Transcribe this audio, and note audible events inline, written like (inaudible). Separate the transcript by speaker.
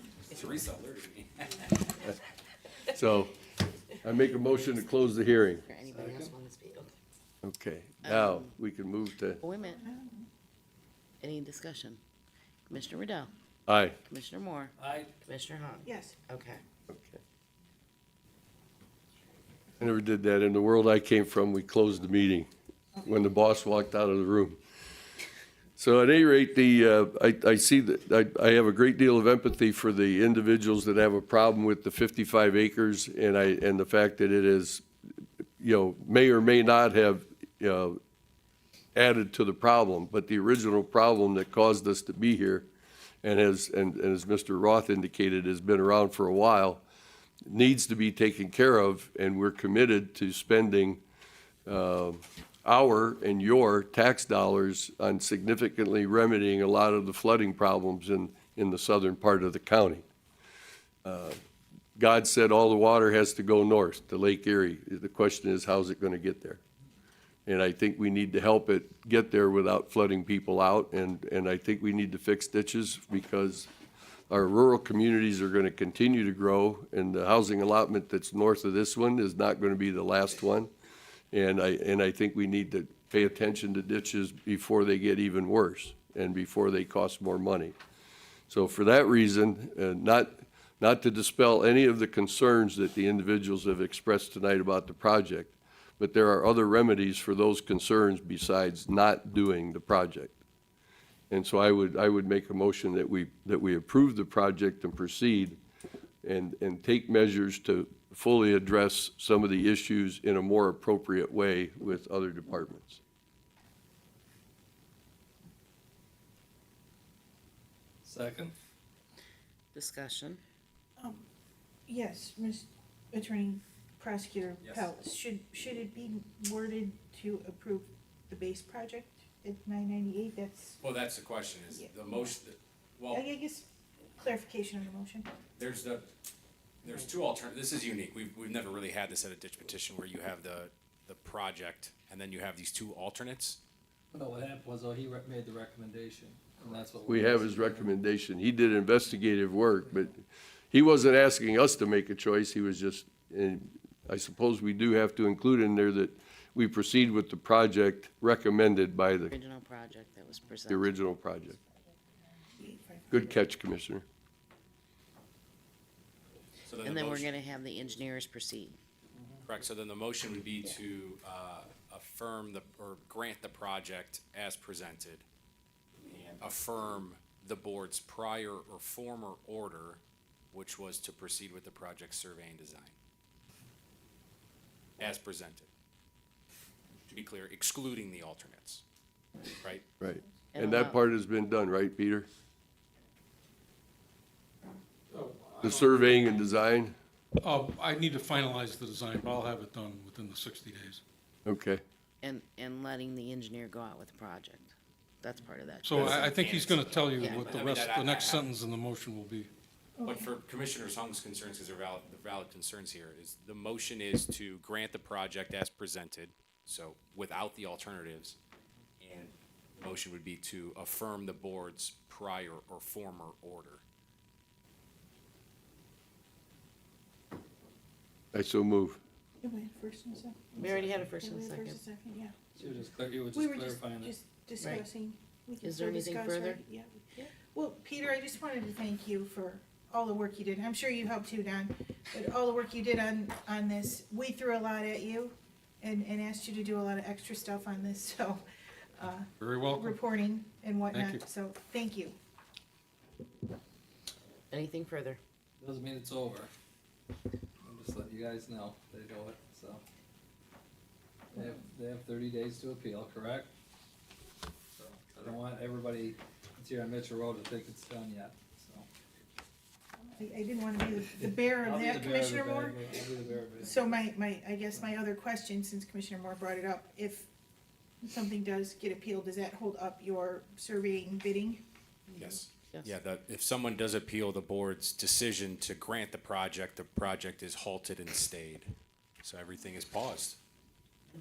Speaker 1: Teresa alerted me.
Speaker 2: So I make a motion to close the hearing.
Speaker 3: Or Anybody else want to speak? Okay.
Speaker 2: Okay, now we can move to,
Speaker 3: Wait a minute. Any discussion? Commissioner Riddell,
Speaker 2: aye.
Speaker 3: Commissioner Moore,
Speaker 1: (laughs) I,
Speaker 3: Commissioner Hahn.
Speaker 4: Yes.
Speaker 3: Okay.
Speaker 2: Okay. I never did that. In the world I came from, we closed the meeting when the boss walked out of the room. So at any rate, the, uh, I, I see that, I, I have a great deal of empathy for the individuals that have a problem with the 55 acres and I, and the fact that it is, you know, may or may not have, you know, added to the problem, but the original problem that caused us to be here and as, and, and as Mr. Roth indicated, has been around for a while, needs to be taken care of, and we're committed to spending uh, our and your tax dollars on significantly remedying a lot of the flooding problems in, in the southern part of the county. Uh, God said all the water has to go north to Lake Erie. The question is, how's it going to get there? And I think we need to help it get there without flooding people out. And, and I think we need to fix ditches because our rural communities are going to continue to grow. And the housing allotment that's north of this one is not going to be the last one. And I, and I think we need to pay attention to ditches before they get even worse and before they cost more money. So for that reason, uh, not, not to dispel any of the concerns that the individuals have expressed tonight about the project, but there are other remedies for those concerns besides not doing the project. And so I would, I would make a motion that we, that we approve the project and proceed and, and take measures to fully address some of the issues in a more appropriate way with other departments.
Speaker 1: Second.
Speaker 3: Discussion.
Speaker 4: Um, Yes, Ms. Attorney Prosecutor
Speaker 1: Yes.
Speaker 4: Pelz, should, should it be worded to approve the base project at nine ninety-eight? That's,
Speaker 1: Well, that's the question, is
Speaker 4: Yeah.
Speaker 1: the motion, that- well,
Speaker 4: I guess clarification on the motion.
Speaker 1: there's the, there's two altern, this is unique. We've, we've never really had this at a ditch petition where you have the, the project and then you have these two alternates.
Speaker 5: No, what happened was, though, he re- made the recommendation, and that's what.
Speaker 2: We have his recommendation. He did investigative work, but he wasn't asking us to make a choice. He was just, and I suppose we do have to include in there that we proceed with the project recommended by the,
Speaker 3: Original project that was presented.
Speaker 2: the original project. Good catch, Commissioner.
Speaker 1: So then
Speaker 3: And
Speaker 1: the
Speaker 3: then we're
Speaker 1: motion-
Speaker 3: gonna have the engineers proceed.
Speaker 1: Correct, so then the motion would be to uh, affirm the, or grant the project as presented. and Affirm the board's prior or former order, which was to proceed with the project survey and design. As presented. To be clear, excluding the alternates, right?
Speaker 2: Right.
Speaker 3: And
Speaker 2: And that
Speaker 3: allow-
Speaker 2: part has been done, right, Peter? The surveying and design?
Speaker 6: Oh, I need to finalize the design, but I'll have it done within the sixty days.
Speaker 2: Okay.
Speaker 3: And, and letting the engineer go out with the project. That's part of that.
Speaker 6: So I, I think he's gonna tell you
Speaker 3: Yeah.
Speaker 6: what the
Speaker 1: I mean,
Speaker 6: rest,
Speaker 1: that-
Speaker 6: the next
Speaker 1: I- I-
Speaker 6: sentence in the motion will be.
Speaker 1: But for Commissioner Hung's concerns, because they're valid, they're valid concerns here, is the motion is to grant the project as presented, so without the alternatives. And the motion would be to affirm the board's prior or former order.
Speaker 2: I so move.
Speaker 4: Did we have first and second?
Speaker 3: We already had a first
Speaker 4: Did
Speaker 3: and
Speaker 4: we have
Speaker 3: second.
Speaker 4: first and second, yeah.
Speaker 5: You were just clar- you were just
Speaker 4: We were just,
Speaker 5: clarifying it.
Speaker 4: just discussing. We can
Speaker 3: Is there
Speaker 4: still
Speaker 3: anything
Speaker 4: discuss,
Speaker 3: further?
Speaker 4: right? Yeah. Well, Peter, I just wanted to thank you for all the work you did. I'm sure you helped too, Don, but all the work you did on, on this. We threw a lot at you and, and asked you to do a lot of extra stuff on this, (laughs) so, uh,
Speaker 6: Very welcome.
Speaker 4: reporting and
Speaker 6: you.
Speaker 4: whatnot, so, thank you.
Speaker 3: Anything further?
Speaker 5: Doesn't mean it's over. I'm just letting you guys know, they know it, so. They have, they have thirty days to appeal, correct? So, I don't want everybody that's here on Mitchell Road to think it's done yet, so.
Speaker 4: I, I didn't wanna be the- the bearer
Speaker 5: I'll
Speaker 4: of
Speaker 5: be
Speaker 4: that,
Speaker 5: the bearer of the
Speaker 4: Commissioner
Speaker 5: bad-
Speaker 4: Moore.
Speaker 5: I'll be the bearer of
Speaker 4: So my, my, I guess my other question, since Commissioner Moore brought it up, if something does get appealed, does that hold up your surveying bidding?
Speaker 1: Yes.
Speaker 3: Yes.
Speaker 1: Yeah, the, if someone does appeal the board's decision to grant the project, the project is halted and stayed. So everything is paused.